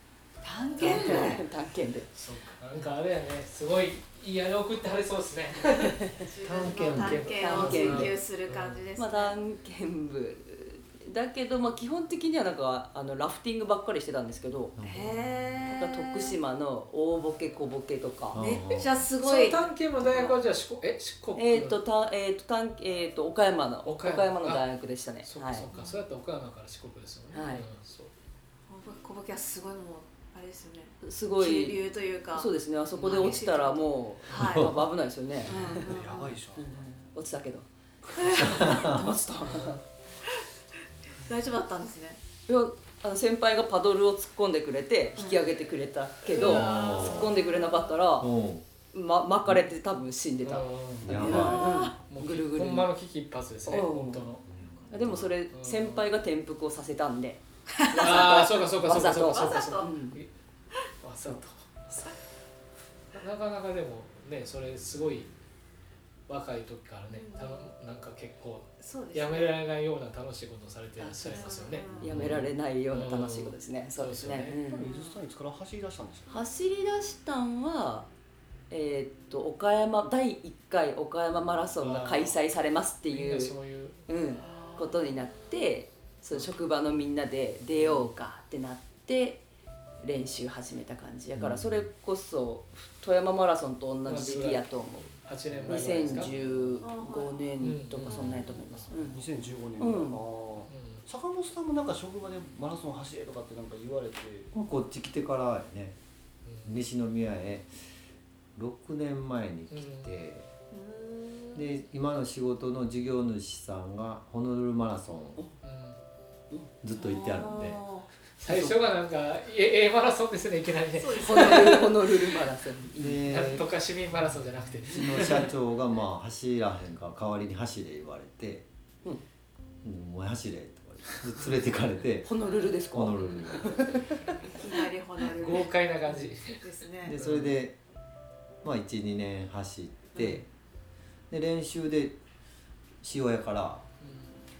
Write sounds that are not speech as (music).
探 (laughs) 探検部検部そうかなんかあれやねすごいいいあれ送ってはれそうですね探検探検を追求する感じですまあ、探検部だけど、まあ、基本的にはなんかあのラフティングばっかりしてたんですけど、へなんかえ徳島の大ボケ小ボケとか、あめっちゃすそごのい探検の大学はじゃあ四国え四国えっ、とたえっ、とたんえっ、と岡山の岡岡山山の大学でしたねそうはかいそうか、そうやったら岡山から四国ですよねはいうんそう小ボケはすごいもうあれですよねすご急い流というかそうですねあそこで落ちたらもう、はいまあ危ないですよね、うんうんやばいでしょ落ちたけど落ちた大丈夫だったんですねいやあの先輩がパドルを突っ込んでくれて引き上げてくれたけど、うん突っ込んでくれなかったらうんま、巻かれて多分死んでた、やばいうんもうぐるぐるほんまの危機一髪ですねうん本当のでもそれ先輩が転覆をさせたんで、ああそうかそうかそうかそうかそうわかざそうとかうんわざとなかなかでもねそれすごい若い時からねたのなんか結構そうですねやめられないような楽しいことをされていらっしゃいますよねうんやめられないような楽しいことですね、うんそうですそうですよねねうん水さんいつから走り出したんですか走り出したんはえーっと岡山第1回岡山マラソンが開催されますってみんいなう、そういううん、ことになってその職場のみんなで出ようかってなって練習始めた感じやからそれこそ富山マラソンと同じ時期やと思う8年前ぐらいですか2015年とかそんなんやと思います、うん2015年うんあー坂本さんもなんか職場でマラソン走れとかってなんか言われてまあこっち来てからやね西宮へ6年前に来て、うんで今の仕事の事業主さんがホノルルマラソンをうんうんずっと行ってあるんで最初がなんかええマラソンですねいきなりねそうですホノルルホノルルマラソンでなんとか市民マラソンじゃなくてうちの社長がまあ走らへんから代わりに走れ言われて「ううん、お前走れ」とか言って連れてかれてホノルルですかホノルルにいきなりホノル豪ル快な感じですねでそれで、まあ、12年走って、で練習で塩屋から、ま